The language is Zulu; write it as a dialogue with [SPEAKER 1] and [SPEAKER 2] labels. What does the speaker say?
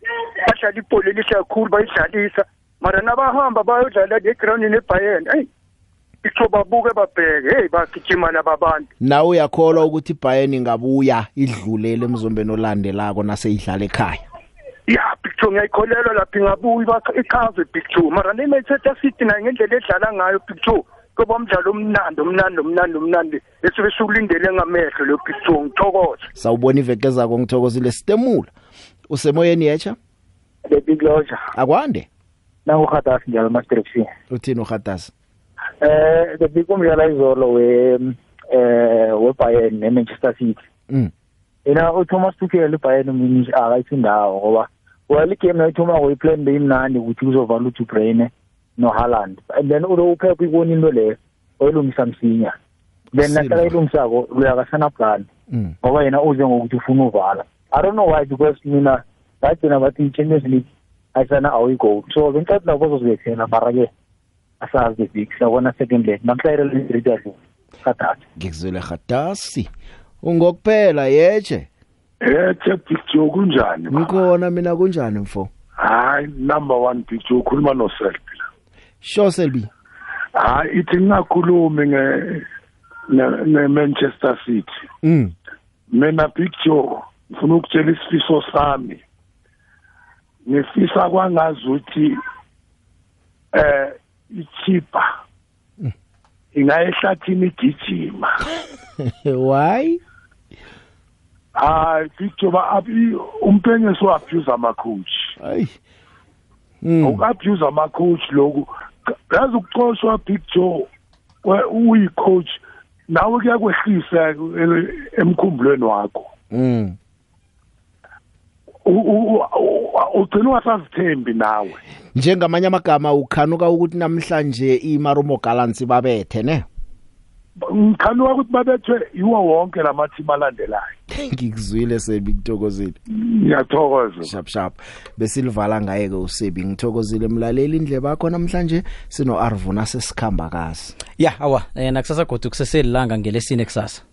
[SPEAKER 1] badlala ibhola elihle kakhulu bayidlalisa. Mara nabahamba bayodlala le ground neBayern hey picture babuke babheke hey bagijima laba bantu
[SPEAKER 2] nawe uyakholwa ukuthi iBayern ingabuya idlulele emzombeni olandelako naseyidlala ekhaya?
[SPEAKER 1] Ya picture ngiyayikholelwa lapha ingabuyi bakha ikhave picture. Mara le Manchester City nayo ngendlela edlala ngayo picture kuba umdlalo omnandi omnandi omnandi omnandi esuke sikulindele ngamehlo lo picture ngithokoza
[SPEAKER 2] sawubona iveke zako ngithokozile. Stemula usemoyeni yecha
[SPEAKER 3] the big lodge
[SPEAKER 2] akwande?
[SPEAKER 3] Nangu khatas njalo master FC
[SPEAKER 2] uthini uhatasi
[SPEAKER 3] eh the big umdlalo izolo we eh we Bayern ne Manchester City.
[SPEAKER 2] Mm.
[SPEAKER 3] Ina uThomas Tuchel iBayern Munich akayithindawo ngoba well igame nayithoma ngoyiplan beyimnandi ukuthi kuzovala uTu Braine no Haaland and then ulo uphepha ikoni into leyo oyilungisa msinya. Then
[SPEAKER 2] Silva.
[SPEAKER 3] nasala ilungisako luyakasana plan
[SPEAKER 2] mm.
[SPEAKER 3] Ngoba yena uze ngokuthi ufuna uvala. I don't know why because mina bagcina bathi i-champions league ayisana awuyigoal so bengicathi nabo bazozibethela mara-ke asazi the big siyabona second leg namhlayirela idritasi kathathu.
[SPEAKER 2] Ngikuzwele hatasi ungokuphela yeche
[SPEAKER 4] Yethe picture kunjani baba?
[SPEAKER 2] ngikhona mina kunjani mfo?
[SPEAKER 4] Hayi number 1 picture ukhuluma no self.
[SPEAKER 2] Sure selbi
[SPEAKER 4] Hayi ithi ngingakhulumi nge ne- Manchester City.
[SPEAKER 2] mm
[SPEAKER 4] Mina picture ngifuna ukutshela isifiso sami. Ngifisa kwangazi ukuthi eh ichipa ingayehlathini igijima.
[SPEAKER 2] why
[SPEAKER 4] hayi picture ba abi umpenyeso abuse ama coach
[SPEAKER 2] hayi
[SPEAKER 4] ukabuse ama coach lokhu yazi ukuxoshwa picture uyi coach nawe kuyakwehlisa eh, emkhumbulweni wakho.
[SPEAKER 2] Mm.
[SPEAKER 4] Ugcina ungasazithembi nawe.
[SPEAKER 2] Njengamanye amagama ukhanuka ukuthi namhlanje iMarumo Gallants babethe ne?
[SPEAKER 4] Ngikhanuka ukuthi babethwe yiwo wonke lamathimi alandelayo.
[SPEAKER 2] Ngikuzwile sebi ngithokozile.
[SPEAKER 4] Ngiyathokoza.
[SPEAKER 2] Shap shap. Besilivala ngaye ke usebi ngithokozile. Mlaleli indlebe yakho namhlanje sino Arvuna sesikhamba kazi
[SPEAKER 5] ya awa. Eh, nakusasa godu kuseselilanga ngelesine kusasa.